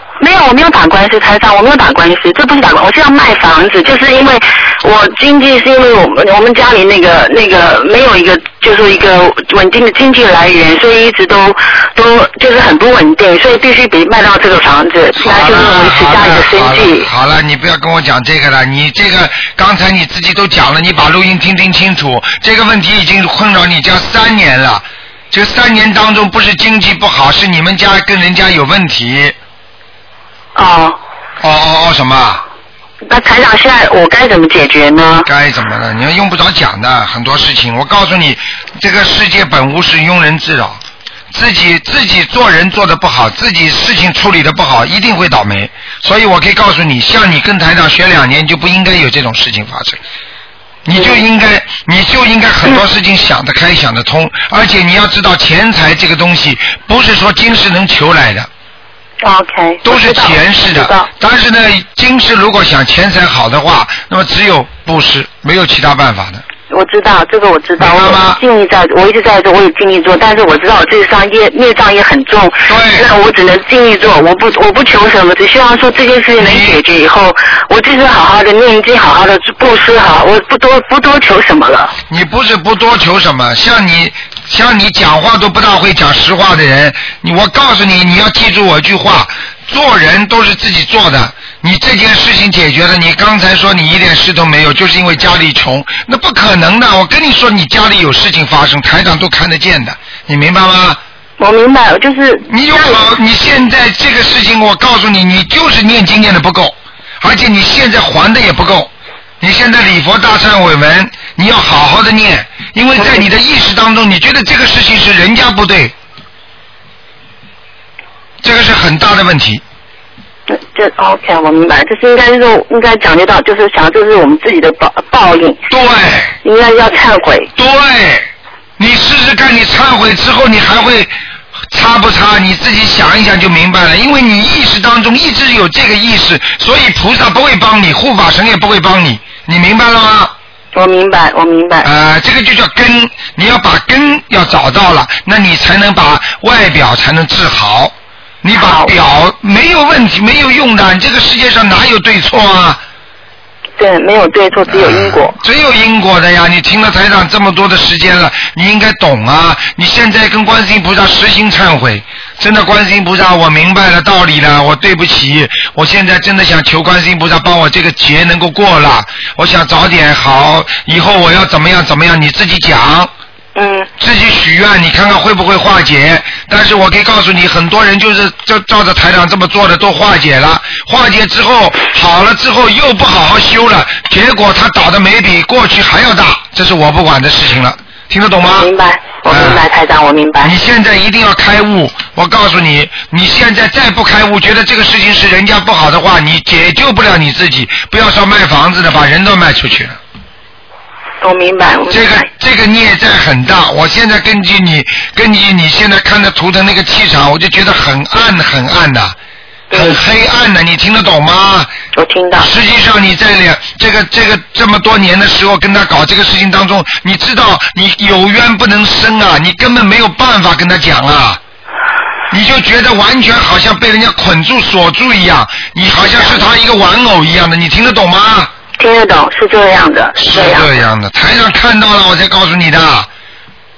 没有，我没有打官司，台上我没有打官司，这不是打官司，我是要卖房子，就是因为我经济是因为我们我们家里那个那个没有一个就是一个稳定的经济来源，所以一直都都就是很不稳定，所以必须得卖到这个房子，那好就是了维持家里的生计。好了好了，你不要跟我讲这个了，你这个刚才你自己都讲了，你把录音听听清楚，这个问题已经困扰你家三年了。这三年当中，不是经济不好，是你们家跟人家有问题。哦，哦哦哦，什么啊？那台长现在我该怎么解决呢？该怎么了？你要用不着讲的，很多事情。我告诉你，这个世界本无事，庸人自扰。自己自己做人做的不好，自己事情处理的不好，一定会倒霉。所以我可以告诉你，像你跟台长学两年，就不应该有这种事情发生。你就应该，你就应该很多事情想得开、想得通，而且你要知道，钱财这个东西不是说今世能求来的， OK，都是我知道前世我知道的。但是呢，今世如果想钱财好的话，那么只有布施，没有其他办法的。我知道这个我知道，明白吗我尽力在，我一直在做，我也尽力做，但是我知道我自己上业业障也很重，对那我只能尽力做，我不我不求什么，只希望说这件事情能你解决以后，我就是好好的念经，好好的布施，好，我不多不多求什么了。你不是不多求什么，像你像你讲话都不大会讲实话的人，你我告诉你，你要记住我一句话，做人都是自己做的。你这件事情解决了，你刚才说你一点事都没有，就是因为家里穷，那不可能的。我跟你说，你家里有事情发生，台长都看得见的，你明白吗？我明白，我就是你有好，你现在这个事情，我告诉你，你就是念经念的不够，而且你现在还的也不够。你现在礼佛大忏悔文，你要好好的念，因为在你的意识当中，你觉得这个事情是人家不对，这个是很大的问题。就 OK，我明白，就是应该是说应该讲究到，就是想这是我们自己的报报应，对应该要忏悔。对，你试试看，你忏悔之后，你还会擦不擦？你自己想一想就明白了，因为你意识当中一直有这个意识，所以菩萨不会帮你，护法神也不会帮你，你明白了吗？我明白，我明白。呃，这个就叫根，你要把根要找到了，那你才能把外表才能治好。你把好表没有问题，没有用的，你这个世界上哪有对错啊？对，没有对错，只有因果。只有因果的呀！你听了台长这么多的时间了，你应该懂啊！你现在跟观世音菩萨实行忏悔，真的观世音菩萨，我明白了道理了，我对不起，我现在真的想求观世音菩萨帮我这个劫能够过了，我想早点好，以后我要怎么样怎么样，你自己讲。嗯，自己许愿，你看看会不会化解？但是我可以告诉你，很多人就是照照着台长这么做的，都化解了。化解之后好了之后又不好好修了，结果他倒的没比过去还要大，这是我不管的事情了。听得懂吗？明白，我明白，嗯台长，我明白你。现在一定要开悟，我告诉你，你现在再不开悟，觉得这个事情是人家不好的话，你解救不了你自己。不要说卖房子的，把人都卖出去了。我明白，我明白。这个这个孽债很大，我现在根据你根据你现在看的图腾那个气场，我就觉得很暗很暗的。很黑暗的，你听得懂吗？我听到。实际上你在两这个这个这么多年的时候跟他搞这个事情当中，你知道你有冤不能伸啊，你根本没有办法跟他讲啊。你就觉得完全好像被人家捆住锁住一样，你好像是他一个玩偶一样的，你听得懂吗？听得懂，是这样的，是是这样。这样的，台上看到了我才告诉你的。